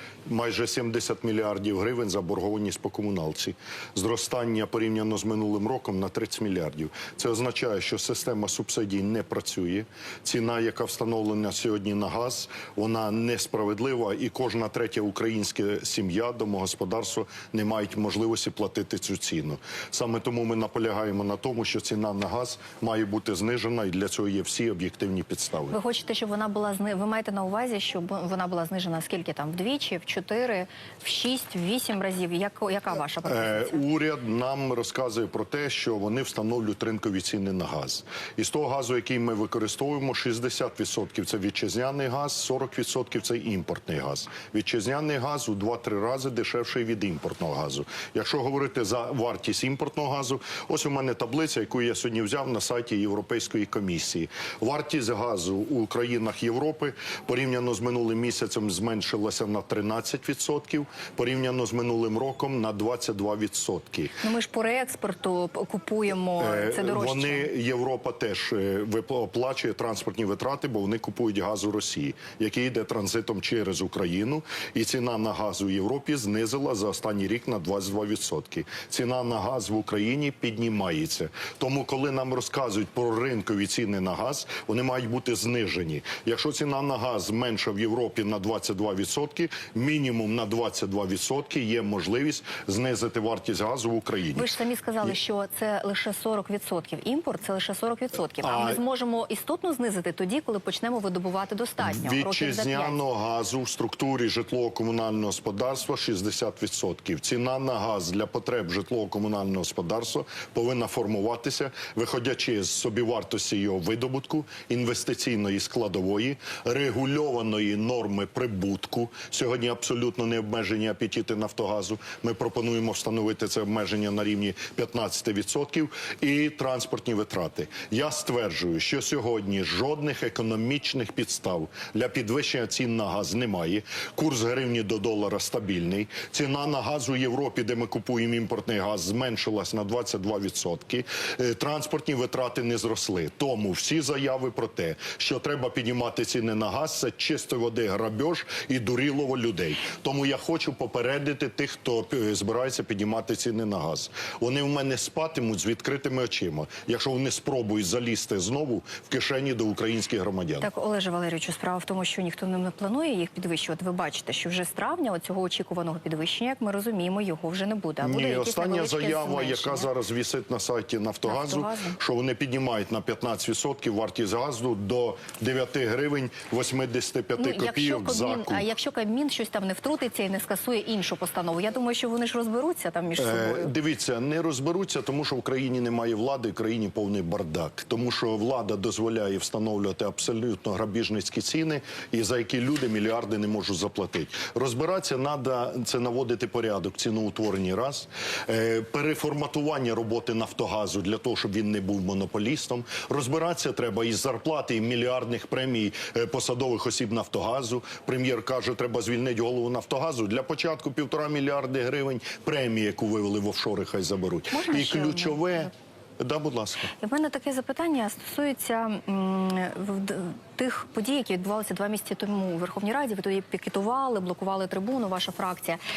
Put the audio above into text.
Майже 70 мільярдів гривень заборгованість по комуналці. Зростання порівняно з минулим роком на 30 мільярдів. Це означає, що система субсидій не працює. Ціна, яка встановлена сьогодні на газ, вона несправедлива, і кожна третя українська сім'я, домогосподарство не мають можливості платити цю ціну. Саме тому ми наполягаємо на тому, що ціна на газ має бути знижена, і для цього є всі об'єктивні підстави. Ви хочете, щоб вона була зни... Ви маєте на увазі, щоб вона була знижена скільки там вдвічі, 4, в 6, в 8 разів? Як... Яка ваша Е, пропозиція? уряд нам розказує про те, що вони встановлюють ринкові ціни на газ. І з того газу, який ми використовуємо, 60% це вітчизняний газ, 40% це імпортний газ. Вітчизняний газ у 2-3 рази дешевший від імпортного газу. Якщо говорити за вартість імпортного газу, ось у мене таблиця, яку я сьогодні взяв на сайті Європейської комісії. Вартість газу у країнах Європи порівняно з минулим місяцем зменшилася на 13%, порівняно з минулим роком на 22%. Ну ми ж по реекспорту купуємо Е, це дорожче. Вони Європа теж е, оплачує транспортні витрати, бо вони купують газ у Росії, який йде транзитом через Україну. І ціна на газ у Європі знизила за останній рік на 22%. Ціна на газ в Україні піднімається. Тому, коли нам розказують про ринкові ціни на газ, вони мають бути знижені. Якщо ціна на газ менша в Європі на 22%, мінімум на 22% є можливість знизити вартість газу в Україні. Ви ж самі сказали, що це лише 40%. Імпорт це лише 40%. А, А- ми зможемо істотно знизити тоді, коли почнемо видобувати достатньо. Вітчизняного газу в структурі житлово-комунального господарства 60%. Ціна на газ для потреб житлово-комунального господарства повинна формуватися, виходячи з собівартості його видобутку, інвестиційної складової, регульованої норми прибутку. Сьогодні абсолютно не обмежені апетити Нафтогазу. Ми пропонуємо встановити це обмеження на рівні 15% і транспортні витрати. Я стверджую, що сьогодні жодних економічних підстав для підвищення цін на газ немає. Курс гривні до долара стабільний. Ціна на газ у Європі, де ми купуємо імпортний газ, зменшилась на 22%. Е, Транспортні витрати не зросли. Тому всі заяви про те, що треба піднімати ціни на газ, це чисто води грабеж і дурілово людей. Тому я хочу попередити тих, хто е, збирається піднімати ціни на газ. Вони в мене спатимуть з відкритими очима, якщо вони спробують залізти знову в кишені до українських громадян. Так, Олеже Валерійовичу, справа в тому, що ніхто не планує їх підвищувати. Ви бачите, що вже з травня цього очікуваного підвищення, як ми розуміємо, його вже не буде. А буде Ні, остання заява, зменшення. яка зараз вісить на сайті Нафтогазу, Нафтогазу. що вони піднімають на 15% вартість газу до 9 гривень 85 Ну, якщо копійок за куб. а якщо Кабмін щось там не втрутиться і не скасує іншу постанову, я думаю, що вони ж розберуться там між Е, собою. Дивіться, не розберуться, тому що в країні немає влади, в країні повний бардак. Тому що влада дозволяє встановлювати абсолютно грабіжницькі ціни, і за які люди мільярди не можуть заплатити. Розбиратися треба це наводити порядок, ціноутворені раз, е, переформатування роботи Нафтогазу для того, щоб він не був монополістом. Розбиратися треба із зарплати і мільярдних премій е, посадових осіб Нафтогазу. Прем'єр каже, треба звільнити голову Нафтогазу. Для початку півтора мільярди гривень премії, яку вивели в офшори, хай заберуть. Можна і ключове. Да, будь ласка. В мене таке запитання стосується тих подій, які відбувалися два місяці тому у Верховній Раді. Ви тоді пікетували, блокували трибуну, ваша фракція,